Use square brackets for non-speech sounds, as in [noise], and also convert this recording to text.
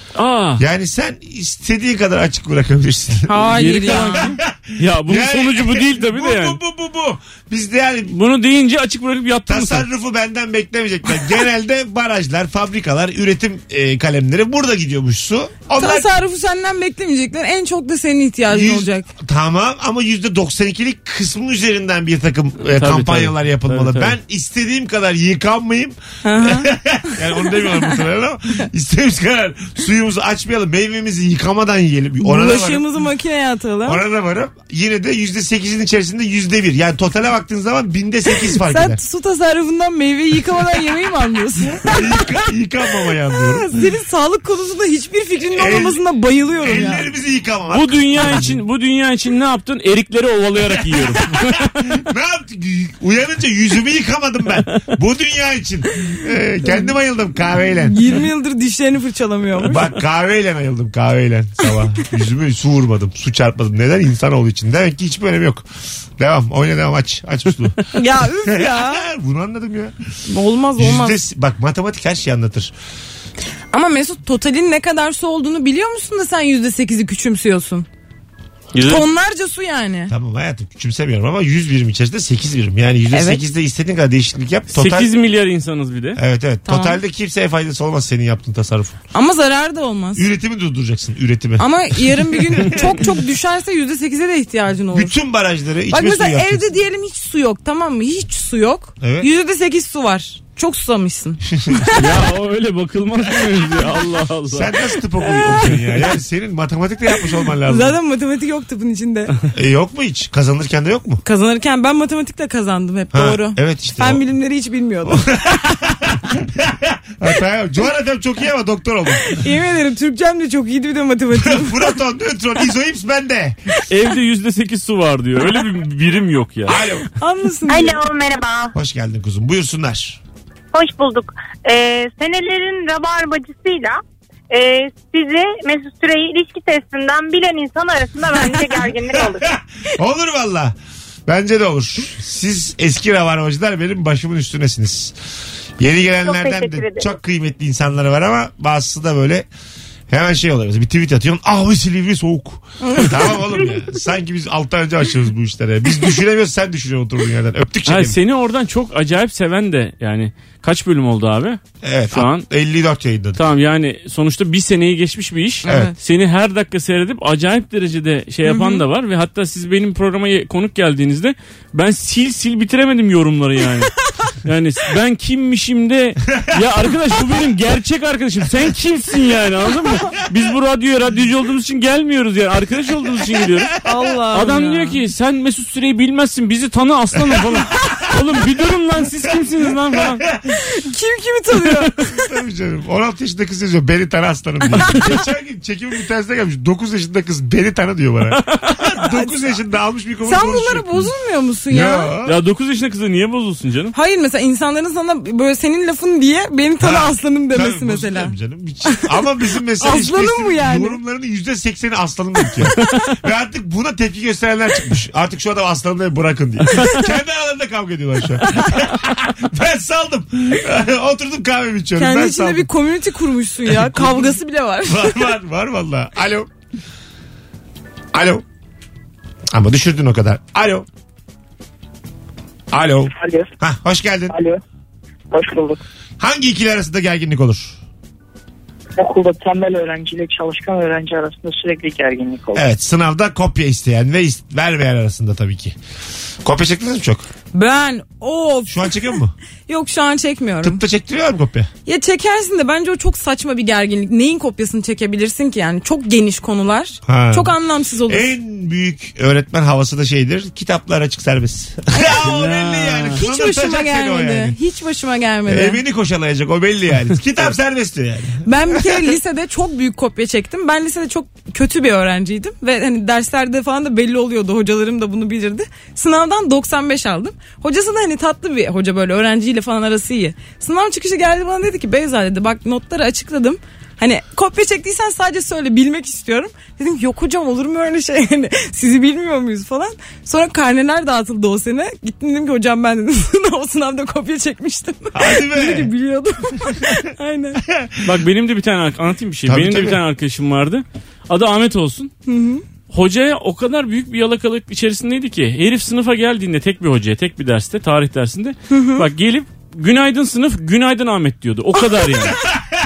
Aa. Yani sen istediğin kadar açık bırakabilirsin. [laughs] Hayır Geri ya. kalan kim? Ya bunun Yani- sonucu bu değil tabii bu, de yani. Bu bu bu bu. Biz de yani Bunu deyince açık bırakıp yattın mı sen? tasarrufu benden beklemeyecekler. Genelde barajlar, fabrikalar, üretim e, kalemleri burada gidiyormuş su. Onlar Tasarrufu senden beklemeyecekler. En çok da senin ihtiyacın Yüz- olacak. Tamam ama %92'lik kısmı üzerinden bir takım e, Tabii, kampanyalar tabii. yapılmalı. Tabii, tabii. Ben istediğim kadar yıkanmayayım. Aha. [laughs] yani onu demiyorlar muhtemelen ama istediğimiz kadar suyumuzu açmayalım. Meyvemizi yıkamadan yiyelim. Ona da varım. Bulaşığımızı makineye atalım. Ona da varım. Yine de %8'in içerisinde %1. Yani totale baktığın zaman binde 8 fark Sen [laughs] eder. su tasarrufundan meyveyi yıkamadan yemeyi mi anlıyorsun? [laughs] Yıka, yıkanmamayı [laughs] anlıyorum. Senin sağlık konusunda hiçbir fikrinin El- olmamasına bayılıyorum ya. Ellerimizi yıkamamak. Bu dünya için bu dünya için ne yaptın? Erikleri ovalayarak yiyorum. Ne yaptın? Uyanınca yüzümü yıkamadım ben. Bu dünya için. Ee, kendim ayıldım kahveyle. 20 yıldır dişlerini fırçalamıyormuş. Bak kahveyle ayıldım kahveyle sabah. Yüzümü su vurmadım. Su çarpmadım. Neden? İnsanoğlu için. Demek ki hiçbir önemi yok. Devam. Oyna devam. Aç. Aç musluğu. ya [laughs] üf [laughs] ya. Bunu anladım ya. Olmaz olmaz. Yüzde, bak matematik her şeyi anlatır. Ama Mesut totalin ne kadar su olduğunu biliyor musun da sen %8'i küçümsüyorsun. Tonlarca su yani. Tamam hayatım küçümsemiyorum ama 100 birim içerisinde 8 birim. Yani yüzde Evet. sekizde istediğin kadar değişiklik yap. [laughs] Total, 8 milyar insanız bir de. Evet evet. Tamam. Totalde kimseye faydası olmaz senin yaptığın tasarrufun. Ama zarar da olmaz. Üretimi durduracaksın üretimi. Ama yarın bir [laughs] gün çok çok düşerse %8'e de ihtiyacın olur. Bütün barajları içme Bak suyu mesela yapacaksın. evde diyelim hiç su yok tamam mı? Hiç su yok. Evet. %8 su var. Çok susamışsın. ya o öyle bakılmaz mı ya Allah Allah. Sen nasıl tıp okulu okuyorsun ya? Yani senin matematikle yapmış olman lazım. Zaten matematik yoktu bunun içinde. E, yok mu hiç? Kazanırken de yok mu? Kazanırken ben matematikle kazandım hep Ha, doğru. evet işte Fen o. bilimleri [laughs] hiç bilmiyordum. Hatta coğrafyam çok iyi ama doktor [laughs] oldum. Yemin ederim Türkçem de çok iyiydi bir [laughs] de matematiğim. Proton, nötron, izoips bende. Evde yüzde sekiz su var diyor. Öyle bir birim yok ya. Alo. Anlasın. diye. [laughs] Alo merhaba. Hoş geldin kuzum. Buyursunlar. [laughs] Hoş bulduk. Ee, senelerin rabarbacısıyla e, sizi Mesut Süreyi ilişki testinden bilen insan arasında bence gerginlik olur. olur valla. Bence de olur. Siz eski ravarmacılar benim başımın üstünesiniz. Yeni gelenlerden teşekkür de ederim. çok kıymetli insanları var ama bazısı da böyle hemen şey oluyor. Mesela Bir tweet atıyorsun. Ah bu silivri soğuk. [laughs] tamam oğlum ya. Sanki biz 6 ay önce açıyoruz bu işlere. Biz düşünemiyoruz sen düşünüyorsun oturduğun yerden. Öptük Ha, şekerim. seni oradan çok acayip seven de yani kaç bölüm oldu abi? Evet. Şu an- 54 yayınladık. Tamam yani sonuçta bir seneyi geçmiş bir iş. Evet. Seni her dakika seyredip acayip derecede şey yapan da var ve hatta siz benim programa ye- konuk geldiğinizde ben sil sil bitiremedim yorumları yani. Yani ben kimmişim de ya arkadaş bu benim gerçek arkadaşım. Sen kimsin yani anladın mı? Biz bu radyoya radyocu olduğumuz için gelmiyoruz yani. Arkadaş olduğumuz için geliyoruz. Allah Adam diyor ki sen Mesut Süreyi bilmezsin bizi tanı aslanım falan. Oğlum bir durun lan siz kimsiniz lan falan. kim kimi [laughs] tanıyor? Tabii canım. 16 yaşında kız yazıyor. Beni tanı aslanım [laughs] diyor. Geçen gün çekimin bir tanesine gelmiş. 9 yaşında kız beni tanı diyor [laughs] bana. 9 yaşında almış mikrofonu Sen konuşuyor. bunlara bozulmuyor musun ya? Ya. Ya 9 yaşında kıza niye bozulsun canım? Hayır mesela insanların sana böyle senin lafın diye beni tanı Ha, aslanım demesi Tabii, mesela. bozuluyorum Canım. Hiç- Ama bizim mesela Aslanım hiçbirisinin bu yani. yorumlarının %80'i aslanım dedik [laughs] ya. Ve artık buna tepki gösterenler çıkmış. Artık şu adam aslanım demeyi bırakın diye. [laughs] Kendi aralarında kavga ediyorlar şu an. [laughs] ben saldım. [laughs] Oturdum kahvemi içiyorum. Kendi ben içinde saldım. bir community [laughs] kurmuşsun ya. Kavgası bile var. Var var var valla. Alo. Alo. Ama düşürdün o kadar. Alo. Alo. Alo. Hah, hoş geldin. Alo. Hoş bulduk. Hangi ikili arasında gerginlik olur? Okulda tembel öğrenciyle çalışkan öğrenci arasında sürekli gerginlik olur. Evet sınavda kopya isteyen ve is- vermeyen arasında tabii ki. Kopya çektiniz mi çok? Ben of. Şu an çekiyor [laughs] mu? Yok şu an çekmiyorum. Tıpta çektiriyor mu kopya? Ya çekersin de bence o çok saçma bir gerginlik. Neyin kopyasını çekebilirsin ki yani? Çok geniş konular. Ha. Çok anlamsız olur. En büyük öğretmen havası da şeydir. Kitaplar açık [laughs] serbest. ya o belli yani. Hiç Kıvırtacak başıma seni o gelmedi. yani. E, Hiç başıma gelmedi. Evini koşalayacak o belli yani. Kitap serbest diyor yani. [laughs] Ben bir kere lisede çok büyük kopya çektim. Ben lisede çok kötü bir öğrenciydim ve hani derslerde falan da belli oluyordu. Hocalarım da bunu bilirdi. Sınavdan 95 aldım. Hocası da hani tatlı bir hoca böyle öğrenciyle falan arası iyi. Sınav çıkışı geldi bana dedi ki Beyza dedi bak notları açıkladım. Hani kopya çektiysen sadece söyle bilmek istiyorum. Dedim ki, yok hocam olur mu öyle şey [laughs] hani sizi bilmiyor muyuz falan. Sonra karneler dağıtıldı o sene. Gittim dedim ki hocam ben dedim, [laughs] o sınavda kopya çekmiştim. Hadi be. Dedi ki, biliyordum. [laughs] Aynen. Bak benim de bir tane ar- anlatayım bir şey. Tabii, benim de tabii. bir tane arkadaşım vardı. Adı Ahmet olsun. Hocaya o kadar büyük bir yalakalık içerisindeydi ki herif sınıfa geldiğinde tek bir hocaya tek bir derste tarih dersinde bak gelip günaydın sınıf günaydın Ahmet diyordu. O kadar yani.